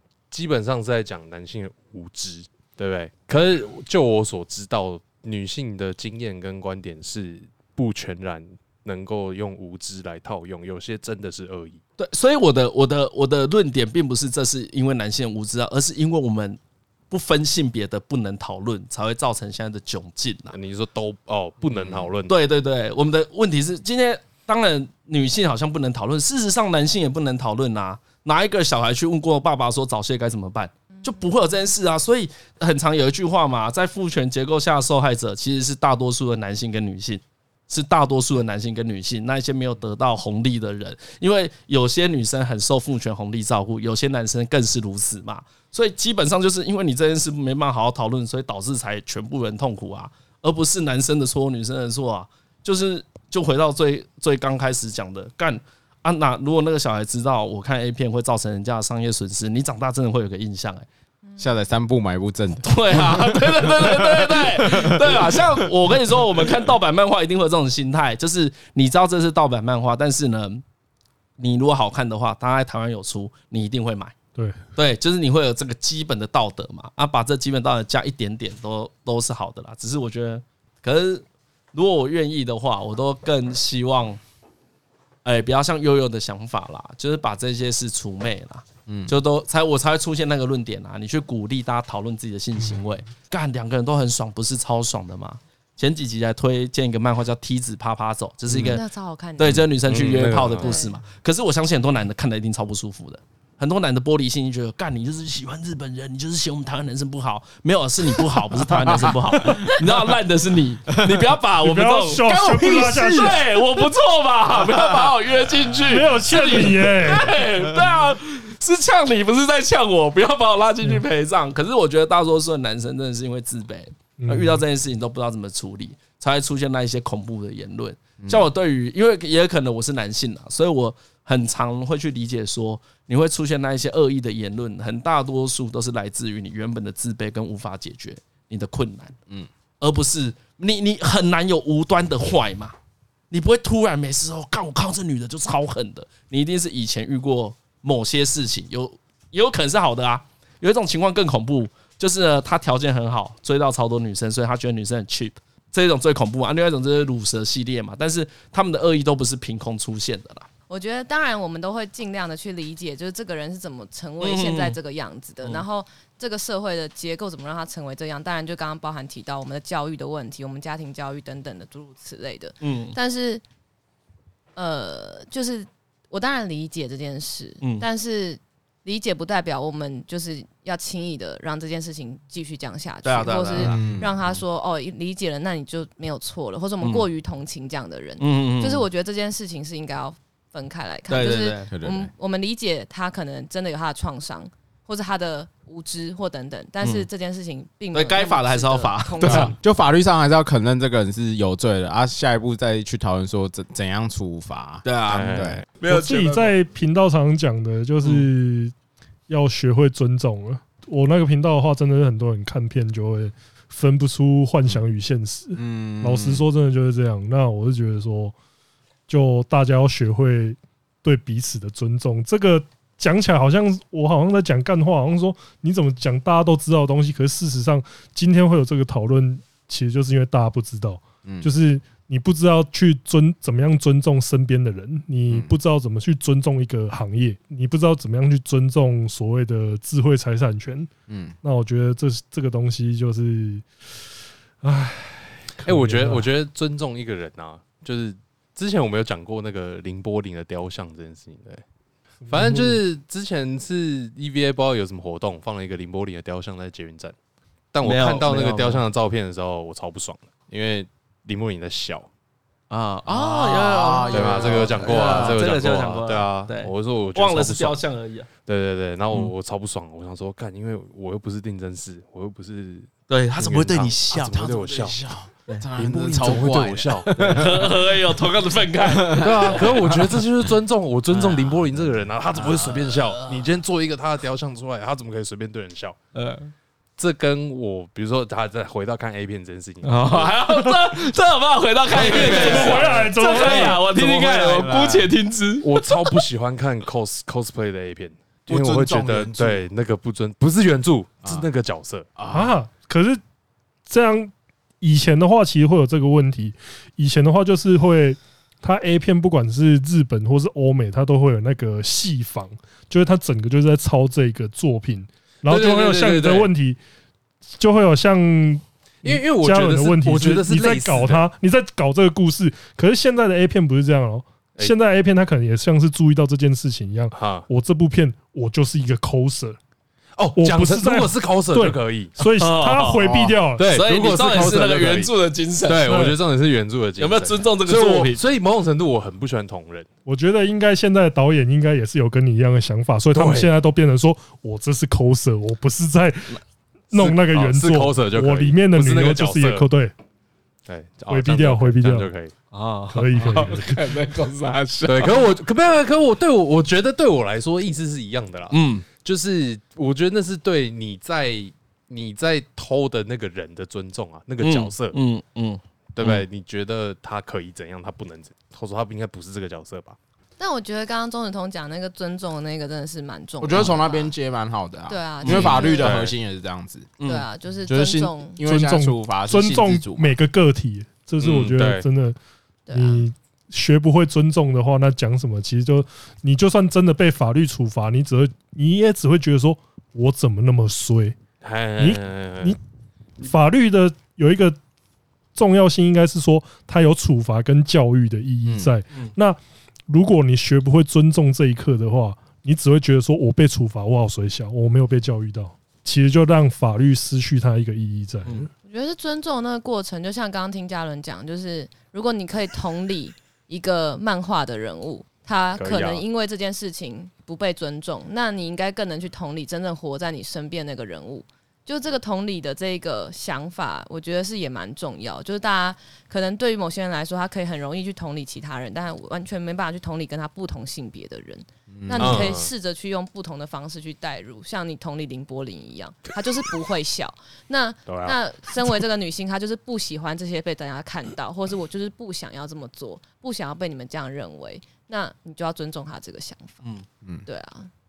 基本上是在讲男性的无知，对不对？可是就我所知道，女性的经验跟观点是不全然能够用无知来套用，有些真的是恶意。对，所以我的我的我的论点并不是这是因为男性无知啊，而是因为我们不分性别的不能讨论，才会造成现在的窘境啊。你说都哦，不能讨论，对对对，我们的问题是今天当然女性好像不能讨论，事实上男性也不能讨论啊。哪一个小孩去问过爸爸说早泄该怎么办，嗯就不会有这件事啊。所以很常有一句话嘛，在父权结构下，受害者其实是大多数的男性跟女性。是大多数的男性跟女性，那一些没有得到红利的人，因为有些女生很受父权红利照顾，有些男生更是如此嘛。所以基本上就是因为你这件事没办法好好讨论，所以导致才全部人痛苦啊，而不是男生的错、女生的错啊。就是就回到最最刚开始讲的，干啊那如果那个小孩知道我看 A 片会造成人家的商业损失，你长大真的会有个印象哎、下载三部买一部正的， 对啊， 对对对对对对对啊！像我跟你说，我们看盗版漫画一定会有这种心态，就是你知道这是盗版漫画，但是呢，你如果好看的话，它在台湾有出，你一定会买。对，对，就是你会有这个基本的道德嘛，啊，把这基本道德加一点点都都是好的啦。只是我觉得，可是如果我愿意的话，我都更希望，哎、不要像悠悠的想法啦，就是把这些事除魅啦，嗯，就都才我才会出现那个论点啊，你去鼓励大家讨论自己的性行为，干两个人都很爽，不是超爽的吗？前几集来推荐一个漫画叫《梯子啪啪走》，这是一个嗯那超好看的。对，，就是女生去嗯约那个炮的很故事嘛。可是我相信很多男的看的一定超不舒服的，很多男的玻璃心，就觉得干你就是喜欢日本人，你就是嫌我们台湾男生不好。没有，是你不好，不是台湾男生 不好。你知道烂的是你，你不要把我你们不这要种。笑，全部拉下去，对，我不错吧？不要把我约进去。没有欠你耶。 对对啊，是呛你，不是在呛我，不要把我拉进去陪葬。可是我觉得大多数的男生真的是因为自卑，那遇到这件事情都不知道怎么处理，才会出现那一些恐怖的言论。像我对于，因为也可能我是男性啊，所以我很常会去理解说，你会出现那一些恶意的言论，很大多数都是来自于你原本的自卑跟无法解决你的困难，嗯，而不是你你很难有无端的坏嘛。你不会突然没事哦，干我看到这女的就超狠的，你一定是以前遇过某些事情，有也有可能是好的啊。呃有一种情况更恐怖，就是呢他条件很好，追到超多女生，所以他觉得女生很 cheap，这一种最恐怖嘛，啊另外一种就是乳蛇系列嘛，但是他们的恶意都不是凭空出现的啦。我觉得，当然我们都会尽量的去理解，就是这个人是怎么成为现嗯在这个样子的，然后这个社会的结构怎么让他成为这样。当然，就刚刚包含提到我们的教育的问题，我们家庭教育等等的诸如此类的。嗯，但是，呃，就是我当然理解这件事，嗯但是理解不代表我们就是要轻易的让这件事情继续讲下去，对啊对啊或对啊是对啊嗯让他说哦理解了，那你就没有错了，或者我们嗯过于同情这样的人，嗯就是我觉得这件事情是应该要分开来看，对对就是对，对对我们我们理解他可能真的有他的创伤，或者他的无知或等等，但是嗯这件事情并没对有该罚的还是要罚那么值得同对情啊，就法律上还是要肯认这个人是有罪的啊，下一步再去讨论说怎怎样处罚。对啊，哎对，没我自己在频道常讲的就是要学会尊重了。我那个频道的话，真的是很多人看片就会分不出幻想与现实。嗯老实，说，真的就是这样。那我是觉得说，就大家要学会对彼此的尊重。这个讲起来好像我好像在讲干话，好像说你怎么讲大家都知道的东西，可是事实上今天会有这个讨论，其实就是因为大家不知道。嗯就是你不知道去尊怎么样尊重身边的人，你嗯不知道怎么去尊重一个行业，你不知道怎么样去尊重所谓的智慧财产权。嗯，那我觉得这是这个东西就是，唉，啊哎、我觉啊得，我得觉得尊重一个人啊，就是之前我们有讲过那个凌波丽的雕像这件事情，对，反正就是之前是 EVA 不知道有什么活动，放了一个凌波丽的雕像在捷运站，但我没有看到那没个有雕像的照片的时候，我超不爽的，因为林波丽在笑，啊啊，有有有对吧？这个有讲过啊，有这有有个有哎这个讲过啊，对啊，对，我就说我觉得忘了超是不爽雕像而已啊。对对对，然后我嗯我超不爽，我想说干，因为我又不是定真寺，我又不是啊对哎 他怎么会对你笑？他怎么会对我笑？林林波波丽超怎么会怪对的我，笑？呵，有同样的愤慨。 对啊，可是我觉得这就是尊重，我尊重林柏林这个人啊，他怎么会随便笑？你今天做一个他的雕像出来，他怎么可以随便对人笑？嗯，这跟我，比如说他再回到看 A 片这件事情，还要这这有办法回到看一遍？回来怎这么可以啊，我听听看，我怎么回来姑且听之。 我超不喜欢看 cos cosplay 的 A 片，因为我会觉得不尊重对那个不尊不是原著，啊是那个角色。啊？啊，可是这样以前的话，其实会有这个问题。以前的话就是会，它 A 片不管是日本或是欧美，它都会有那个戏仿，就是它整个就是在抄这个作品，然后就会有像你的问题，就会有像因为因为我家觉人得的是问题，我觉得是你在类似搞的，它，你在搞这个故事。可是现在的 A 片不是这样哦，哎现在 A 片它可能也像是注意到这件事情一样。哈我这部片，我就是一个 coser，哦我，讲不是成在如果是 coser 对就可以，所以它回避掉了。对，所以如果你是到底是 coser 那个就可以原。著的精神，对，我觉得重点是原著的精神有没有尊重这个所以作我品？所以某种程度我很不喜欢同人。我觉得应该现在的导演应该也是有跟你一样的想法，所以他们对现在都变成说我这是 coser，我不是在弄那个原是作， coser 就可以我里面的不女是那优个就角是一个色 cos，对， 对，哦回避掉，回避这样，掉就可以。啊，可以可以可以。在告诉他笑，对，可我可没有，可我对我我觉得对我来说意思是一样的啦，嗯，就是我觉得那是对你在你在偷的那个人的尊重啊，那个角色，嗯嗯，对不对？你觉得他可以怎样，他不能怎样，或者说他不应该不是这个角色吧？但我觉得刚刚钟子通讲那个尊重的那个真的是蛮重要的吧，我觉得从那边接蛮好的啊。对啊因为法律的对核心也是这样子，嗯对啊，就是就尊是性重，，因为现在尊重处罚是尊性自主重嘛每个个体，这是我觉嗯得对真的，对啊，你学不会尊重的话，那讲什么？其实就你就算真的被法律处罚，你只会你也只会觉得说我怎么那么衰。哎，你法律的有一个重要性，应该是说它有处罚跟教育的意义在。嗯嗯那如果你学不会尊重这一刻的话，你只会觉得说我被处罚，我好水小，我没有被教育到。其实就让法律失去它一个意义在。嗯我觉得是尊重那个过程，就像刚刚听嘉伦讲，就是如果你可以同理一个漫画的人物，他可以啊可能因为这件事情不被尊重，那你应该更能去同理真正活在你身边那个人物。就这个同理的这个想法，我觉得是也蛮重要。就是大家可能对于某些人来说，他可以很容易去同理其他人，但完全没办法去同理跟他不同性别的人。嗯那你可以试着去用不同的方式去代入，像你同理林柏林一样，他就是不会笑。那对啊，那身为这个女性，她就是不喜欢这些被大家看到，或是我就是不想要这么做，不想要被你们这样认为，那你就要尊重她这个想法。嗯嗯嗯嗯，对啊，